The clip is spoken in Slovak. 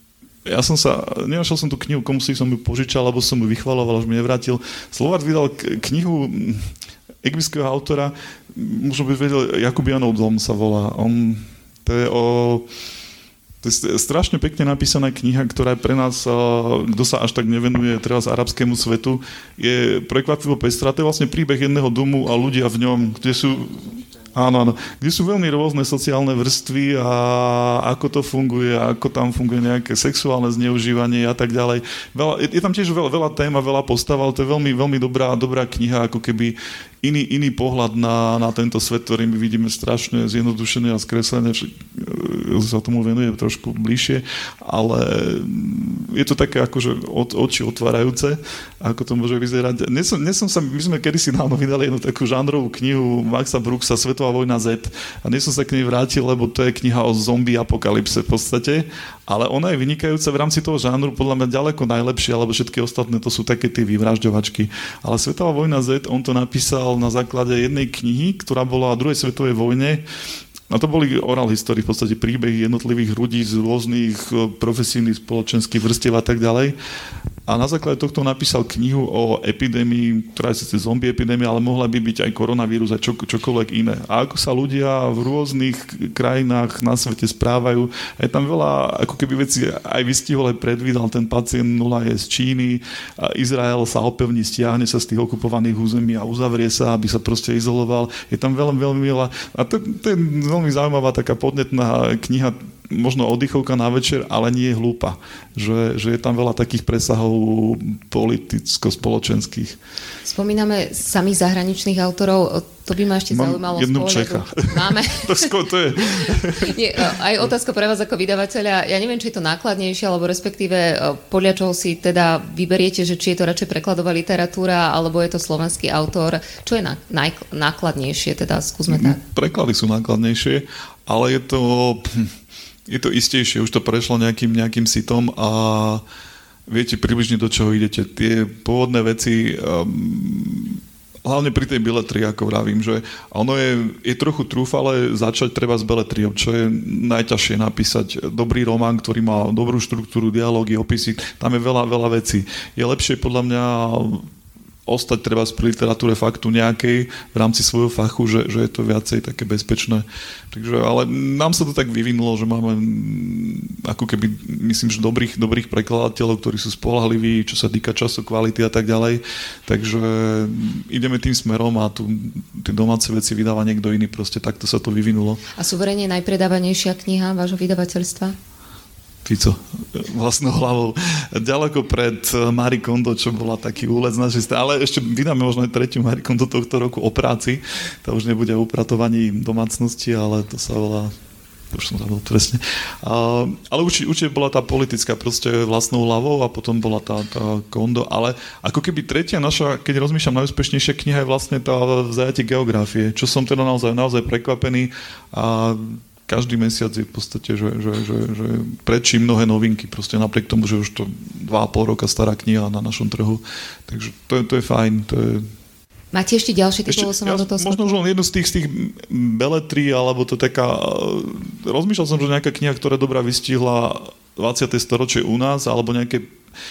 ja som sa, nenašiel som tú knihu, komu si som ju požičal, alebo som ju vychvaloval, už mi nevrátil. Slovart vydal knihu egyptského autora, možno by vedel, Jakubianov dom sa volá. On, to je o... To je strašne pekne napísaná kniha, ktorá pre nás, kto sa až tak nevenuje teraz arabskému svetu, je prekvapivo pestrá. To je vlastne príbeh jedného domu a ľudia v ňom, kde sú Áno, áno. Kde sú veľmi rôzne sociálne vrstvy a ako to funguje, ako tam funguje nejaké sexuálne zneužívanie a tak ďalej. Veľa, je, je tam tiež veľa, veľa tém veľa postav, ale to je veľmi, veľmi dobrá, dobrá kniha, ako keby iný, iný pohľad na, na tento svet, ktorý my vidíme strašne zjednodušené a skreslené. Ja sa tomu venuje trošku bližšie, ale je to také akože od, oči otvárajúce, ako to môže vyzerať. Dnes som, dnes som sa, my sme kedysi dávno vydali jednu takú žánrovú knihu Maxa Brooksa Svetová vojna Z a dnes som sa k nej vrátil, lebo to je kniha o zombie apokalypse v podstate, ale ona je vynikajúca v rámci toho žánru podľa mňa ďaleko najlepšia, lebo všetky ostatné to sú také tie vyvražďovačky. Ale Svetová vojna Z, on to napísal na základe jednej knihy, ktorá bola o druhej svetovej vojne. A to boli oral history, v podstate príbehy jednotlivých ľudí z rôznych eh, profesijných, spoločenských vrstiev a tak ďalej a na základe tohto napísal knihu o epidémii, ktorá je síce zombie epidémia, ale mohla by byť aj koronavírus a čo, čokoľvek iné. A ako sa ľudia v rôznych krajinách na svete správajú. Je tam veľa, ako keby veci aj vystihol, aj predvídal, ten pacient nula je z Číny, Izrael sa opevní, stiahne sa z tých okupovaných území a uzavrie sa, aby sa proste izoloval. Je tam veľmi, veľmi veľa. A to, to veľmi zaujímavá taká podnetná kniha možno oddychovka na večer, ale nie je hlúpa. Že, že je tam veľa takých presahov politicko-spoločenských. Spomíname samých zahraničných autorov, to by ma ešte Mám zaujímalo. jednu Čecha. Máme. to, sko, to je. Nie, aj otázka pre vás ako vydavateľa. Ja neviem, či je to nákladnejšie, alebo respektíve e, podľa čoho si teda vyberiete, že či je to radšej prekladová literatúra, alebo je to slovenský autor. Čo je nákladnejšie, teda skúsme tak. Preklady sú nákladnejšie, ale je to hm, je to istejšie, už to prešlo nejakým, nejakým sitom a viete približne do čoho idete. Tie pôvodné veci um, hlavne pri tej biletrii, ako vravím, že ono je, je trochu trúfale začať treba s beletriou, čo je najťažšie napísať dobrý román, ktorý má dobrú štruktúru, dialógy, opisy, tam je veľa, veľa vecí. Je lepšie podľa mňa ostať treba pri literatúre faktu nejakej v rámci svojho fachu, že, že je to viacej také bezpečné. Takže, ale nám sa to tak vyvinulo, že máme ako keby, myslím, že dobrých, dobrých prekladateľov, ktorí sú spolahliví, čo sa týka času, kvality a tak ďalej. Takže ideme tým smerom a tu tie domáce veci vydáva niekto iný, proste takto sa to vyvinulo. A suverene najpredávanejšia kniha vášho vydavateľstva? Fico vlastnou hlavou ďaleko pred Marie Kondo, čo bola taký úlec našej strany. Ale ešte vydáme možno aj tretiu Marie Kondo tohto roku o práci. To už nebude upratovaní domácnosti, ale to sa volá už som zabudol presne. Ale určite, určite bola tá politická proste vlastnou hlavou a potom bola tá, tá kondo, ale ako keby tretia naša, keď rozmýšľam, najúspešnejšia kniha je vlastne tá vzajatie geografie, čo som teda naozaj, naozaj prekvapený a každý mesiac je v podstate, že, že, že, že prečí mnohé novinky, proste napriek tomu, že už to 2,5 roka stará kniha na našom trhu. Takže to je, to je fajn. To je... Máte ešte ďalší typ, som ja, do toho Možno už len jednu z tých, z tých beletrí, alebo to taká... Rozmýšľal som, že nejaká kniha, ktorá dobrá vystihla 20. storočie u nás, alebo nejaké